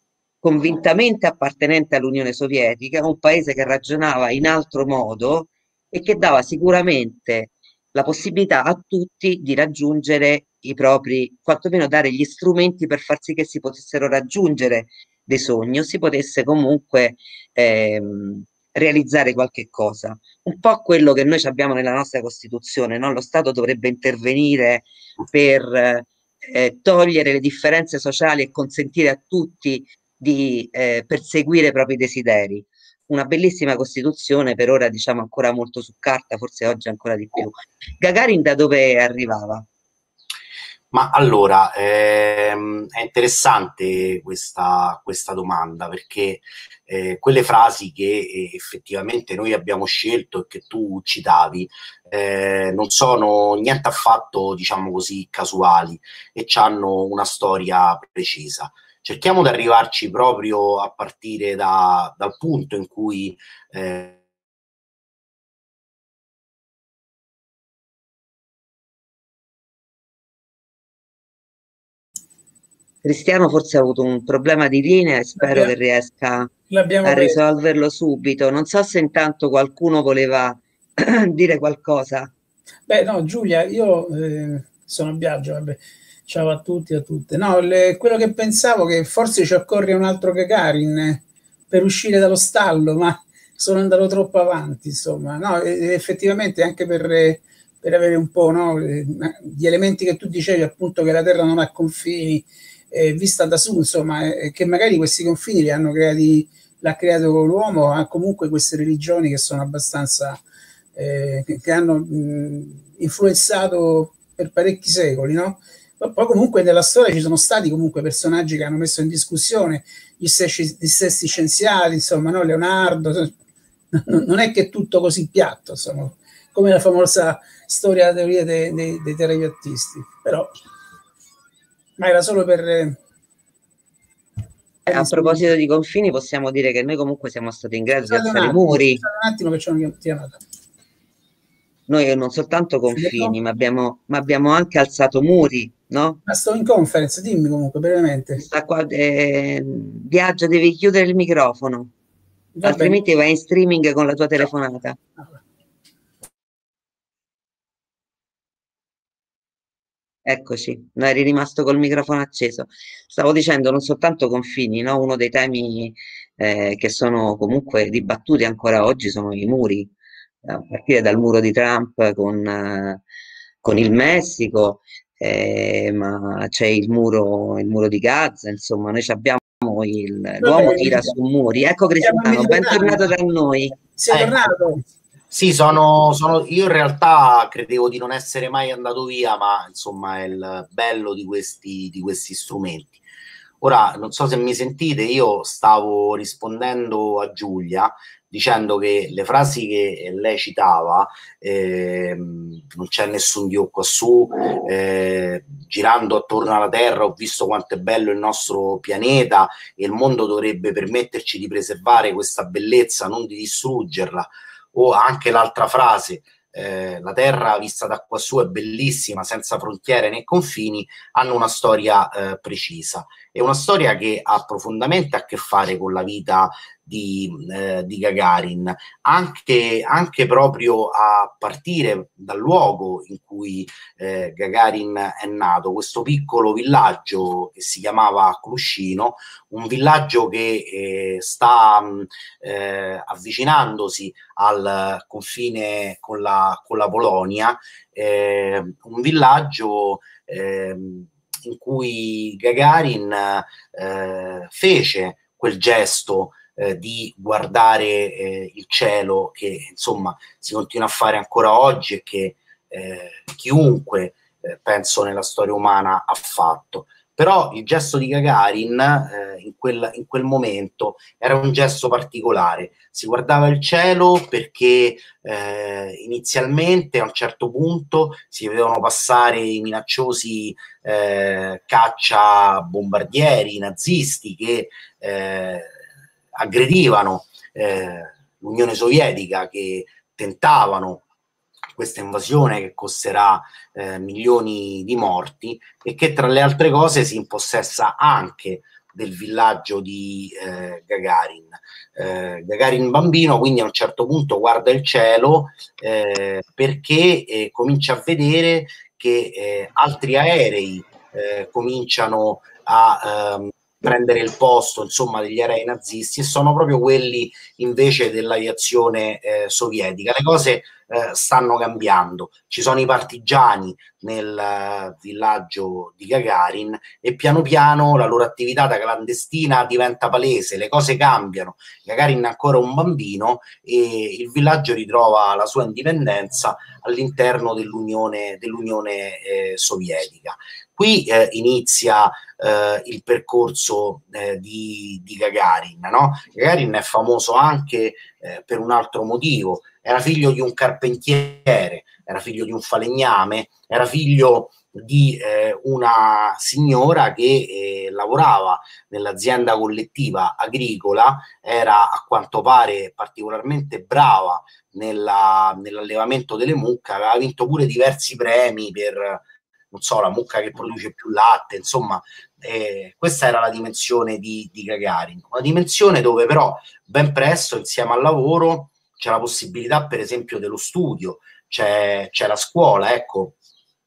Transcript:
convintamente appartenente all'Unione Sovietica, un paese che ragionava in altro modo e che dava sicuramente la possibilità a tutti di raggiungere i propri, quantomeno dare gli strumenti per far sì che si potessero raggiungere dei sogni o si potesse comunque ehm, realizzare qualche cosa. Un po' quello che noi abbiamo nella nostra Costituzione, no? lo Stato dovrebbe intervenire per eh, togliere le differenze sociali e consentire a tutti di eh, perseguire i propri desideri. Una bellissima Costituzione, per ora diciamo ancora molto su carta, forse oggi ancora di più. Gagarin da dove arrivava? Ma allora, ehm, è interessante questa, questa domanda perché eh, quelle frasi che eh, effettivamente noi abbiamo scelto e che tu citavi eh, non sono niente affatto, diciamo così, casuali e hanno una storia precisa cerchiamo di arrivarci proprio a partire da, dal punto in cui eh, Cristiano forse ha avuto un problema di linea e spero che riesca a risolverlo subito. Non so se intanto qualcuno voleva dire qualcosa. Beh, no, Giulia, io eh, sono a viaggio, vabbè. Ciao a tutti e a tutte. No, le, quello che pensavo che forse ci occorre un altro Gagarin eh, per uscire dallo stallo, ma sono andato troppo avanti, insomma. No, effettivamente anche per, per avere un po' no, gli elementi che tu dicevi, appunto che la Terra non ha confini, eh, vista da su, insomma, eh, che magari questi confini li hanno creati, l'ha creato l'uomo, ha comunque queste religioni che sono abbastanza, eh, che hanno mh, influenzato per parecchi secoli, no? Poi comunque nella storia ci sono stati comunque personaggi che hanno messo in discussione gli stessi, gli stessi scienziati, insomma, no? Leonardo, non è che è tutto così piatto, insomma, come la famosa storia della teoria dei, dei, dei terrapiattisti, però ma era solo per... Eh, a proposito di confini, possiamo dire che noi comunque siamo stati in grado di alzare i muri. Un attimo che c'è una chiamata noi non soltanto confini, ma abbiamo, ma abbiamo, anche alzato muri, no? Ma sto in conference, dimmi comunque brevemente. Sta qua, eh, viaggio, devi chiudere il microfono, Va altrimenti bene. vai in streaming con la tua telefonata. Eccoci, non eri rimasto col microfono acceso. Stavo dicendo non soltanto confini, no? uno dei temi eh, che sono comunque dibattuti ancora oggi sono i muri, a partire dal muro di Trump con, eh, con il Messico, eh, ma c'è il muro, il muro di Gaza, insomma, noi abbiamo il, l'uomo tira su muri. Ecco Cristiano, bentornato da noi. Sei ecco. tornato? Sì, sono, sono, io in realtà credevo di non essere mai andato via, ma insomma è il bello di questi, di questi strumenti. Ora, non so se mi sentite, io stavo rispondendo a Giulia dicendo che le frasi che lei citava, eh, non c'è nessun Dio quassù, eh, girando attorno alla Terra ho visto quanto è bello il nostro pianeta e il mondo dovrebbe permetterci di preservare questa bellezza, non di distruggerla, o anche l'altra frase, eh, la terra vista da quassù è bellissima, senza frontiere né confini, hanno una storia eh, precisa. È una storia che ha profondamente a che fare con la vita di, eh, di Gagarin, anche, anche, proprio a partire dal luogo in cui eh, Gagarin è nato, questo piccolo villaggio che si chiamava Cluscino, un villaggio che eh, sta eh, avvicinandosi al confine con la, con la Polonia, eh, un villaggio ehm, in cui Gagarin eh, fece quel gesto eh, di guardare eh, il cielo che insomma si continua a fare ancora oggi e che eh, chiunque eh, penso nella storia umana ha fatto. Però il gesto di Gagarin eh, in, quel, in, quel, momento era un gesto particolare. Si guardava il cielo perché eh, inizialmente a un certo punto si vedevano passare i minacciosi eh, caccia bombardieri nazisti che eh, aggredivano eh, l'Unione Sovietica, che tentavano questa invasione che costerà eh, milioni di morti e che tra le altre cose si impossessa anche del villaggio di eh, Gagarin. Eh, Gagarin bambino quindi a un certo punto guarda il cielo eh, perché eh, comincia a vedere che eh, altri aerei eh, cominciano a ehm, prendere il posto insomma degli aerei nazisti e sono proprio quelli invece dell'aviazione eh, sovietica. Le cose eh, stanno cambiando, ci sono i partigiani nel uh, villaggio di Gagarin e piano piano la loro attività da clandestina diventa palese, le cose cambiano, Gagarin è ancora un bambino e il villaggio ritrova la sua indipendenza all'interno dell'Unione, dell'Unione eh, Sovietica. Qui eh, inizia eh, il percorso eh, di, di, Gagarin. No? Gagarin è famoso anche eh, per un altro motivo, era figlio di un carpentiere, era figlio di un falegname, era figlio di eh, una signora che eh, lavorava nell'azienda collettiva agricola, era a quanto pare particolarmente brava nella, nell'allevamento delle mucche, aveva vinto pure diversi premi per non so, la mucca che produce più latte, insomma, eh, questa era la dimensione di, di Gagarin, una dimensione dove però ben presto, insieme al lavoro, c'è la possibilità, per esempio, dello studio, c'è, c'è la scuola, ecco,